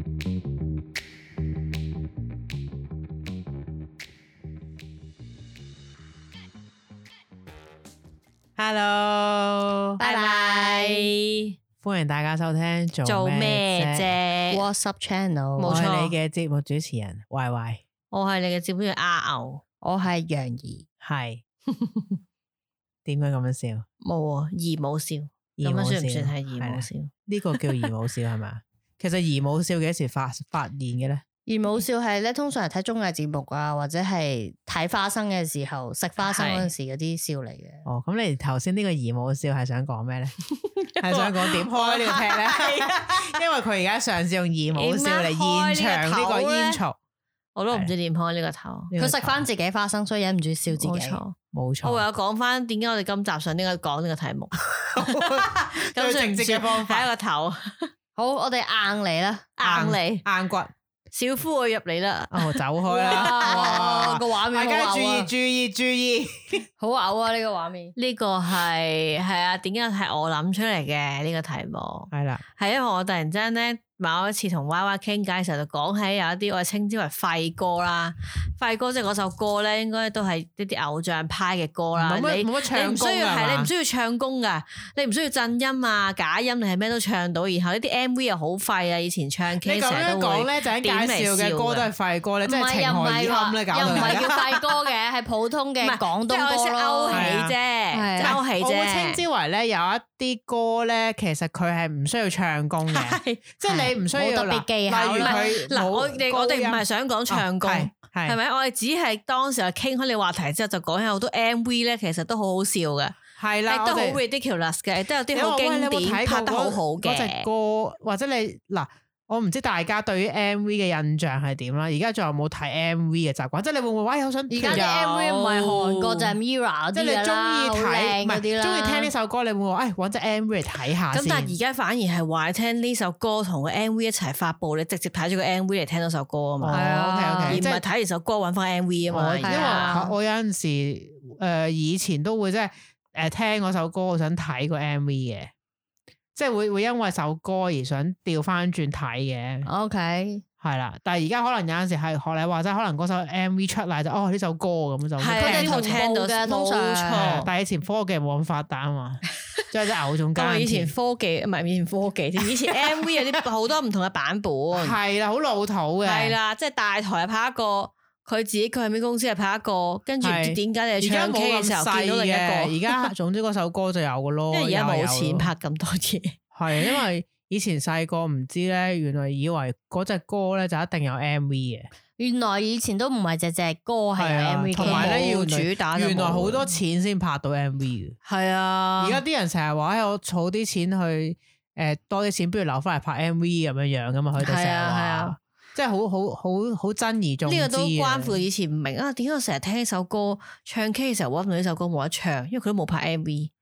Hello，拜拜，歡迎大家收聽做咩啫？啫？ WhatsApp channel，我冇錯係你嘅節目主持人 Y Y，我係你嘅接班人阿牛，我係楊怡， 係點樣咁樣笑？冇啊，姨母笑，咁姨母樣笑算唔算係姨係母啦笑？呢個叫姨母笑係 嘛？其實姨母笑幾時發發現嘅咧？而冇笑係咧，通常係睇綜藝節目啊，或者係睇花生嘅時候食花生嗰陣時嗰啲笑嚟嘅。哦，咁你頭先呢個姨母笑係想講 咩咧？係想講點開呢個係啊劇咧？ 因為佢而家嘗試用姨母笑點樣嚟現開呢場個呢個頭啊咧煙槽，我都唔知點開呢個頭，呢個佢食翻自己花生，所以忍唔住笑自己。冇錯。冇我唯錯，有講翻點解我哋今集想點解講呢個題目，咁最算直唔接嘅算方係一法，個頭好，我哋硬嚟啦。硬嚟，硬骨，小夫我入嚟啦，哦，走開啦！哇哇個畫大面家好注嘔意啊，注意注意，好嘔啊！呢個畫面。呢個係係啊，點解係我諗出嚟嘅呢個題目？係啦，係因為我突然之間咧，某一次同 Y Y 傾偈嘅時候，就講起有一啲我哋稱之為廢歌啦，廢歌即係嗰首歌咧，應該都係一啲偶像派嘅歌啦。冇乜你冇乜你唱唔功啊需要係係你嘛唔需要唱功噶，你唔需要震音啊、假音，你係咩都唱到。然後呢啲 M V 又好廢啊，以前唱你 K 咁成日樣都講會。咧，就係介紹嘅歌都係廢歌咧，唔即係係情又唔何以係話堪咧，搞又到唔係叫大家。快歌嘅，係普通 嘅唔係廣即係東我歌識勾咯起。係啊啫，勾起我會稱啫。之為咧有一啲歌咧，其實佢係唔需要唱功嘅，係即係你唔需要冇特別技巧例如啦佢哦嗱，我哋我哋唔係想講唱歌。係係咪？我哋只係當時係傾開你話題之後，就講起好多 M V 咧，其實都好好笑嘅，係亦啦，都好我哋 ridiculous 嘅，亦都有你啲話好喂你經有冇典，睇過拍得好嗰好嗰隻嘅。歌，或者你嗱，我唔知大家對於 M V 嘅印象係點啦。而家仲有冇睇 M V 嘅習慣？即係你會唔會喂好想而家啲 M V 唔係韓國就係 Mirror 嗰即係啲你啊㗎中啦，好意睇，靚唔嗰啲係啦。中意聽呢首歌，你會話誒揾隻 M V 嚟睇下咁先。但係而家反而係話聽呢首歌同個 M V 一齊發布，你直接睇咗個 M V 嚟聽到首歌啊嘛，哦而，OK 唔 OK，即係係哦睇完首歌揾翻 M V 啊嘛。我而因家為係啊我我有陣時誒以前都會即係誒聽嗰首歌，我想睇個 M V 嘅，即係會會因為首歌而想調翻轉睇嘅。 O K，係啦，但係而家可能有陣時係學你話齋，可能嗰首 M V 出嚟就哦呢首歌咁就係啊佢哋同聽步嘅通常係冇錯。但係以前科技冇咁發達啊 嘛，即係只牛仲因加為以前科技唔係以前科 技添，以前 M V 有啲好多唔同嘅版本。係啦，好老土嘅，係，啦，即係大台拍一個，佢自己佢係咩公司係拍一個，跟住唔知係點解而你哋家唱冇 K 咁嘅時候細見到另嘅，而一個，家總之嗰首歌就有噶咯，因為 而家有冇錢，拍咁多嘢，係因為以前細個唔知咧，原來以為嗰隻歌咧就一定有 M V 嘅，原來以前都唔係隻隻歌哦係有係啊 M V 嘅，同埋咧要主打就冇原來好多錢先拍到 M V 嘅。係啊而家啲人成日話，哎，我儲啲錢去诶、呃多啲錢，不如留翻嚟拍 MV 咁樣樣噶嘛？佢哋成係日啊係話啊，即係好好好好珍而重之呢嘅個都關乎以前唔明啊，點解我成日聽呢首歌唱 K 嘅時候揾唔到呢首歌冇得唱，因為佢都冇拍 MV，